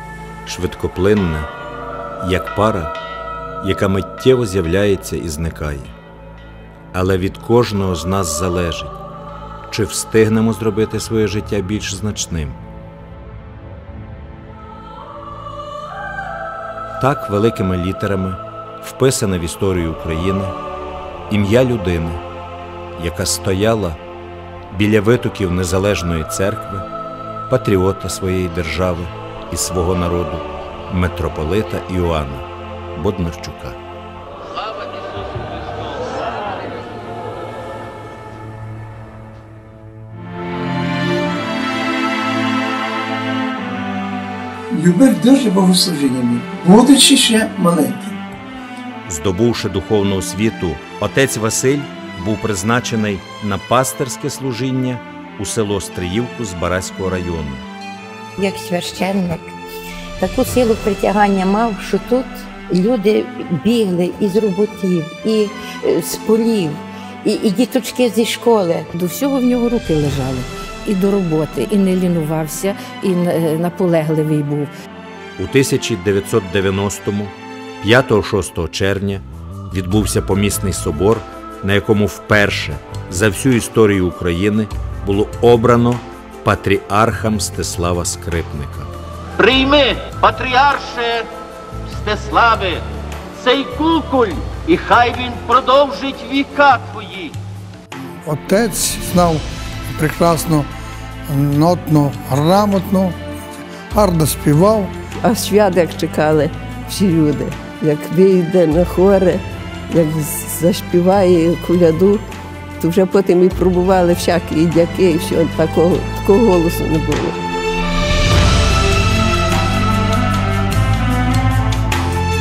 швидкоплинне, як пара, яка миттєво з'являється і зникає. Але від кожного з нас залежить, чи встигнемо зробити своє життя більш значним. Так великими літерами вписане в історію України ім'я людини, яка стояла біля витоків незалежної церкви, патріота своєї держави і свого народу, митрополита Іоанна Боднарчука. Любив дуже богослужіннями, будучи ще маленьким. Здобувши духовну освіту, отець Василь був призначений на пастирське служіння у село Стріївку з Бараського району. як священник. Таку силу притягання мав, що тут люди бігли із роботів, і е, з полів, і, і діточки зі школи. До всього в нього руки лежали. І до роботи, і не лінувався, і е, наполегливий був. У 1990-му, 5-6 червня, відбувся помісний собор, на якому вперше за всю історію України було обрано патріарха Мстислава Скрипника. Прийми, патріарше Стеславе, цей куколь, і хай він продовжить віка твої. Отець знав прекрасно нотно, грамотно, гарно співав. А свят як чекали всі люди, як вийде на хоре, як заспіває куляду, то вже потім і пробували всякі дяки, і все, такого, такого голосу не було.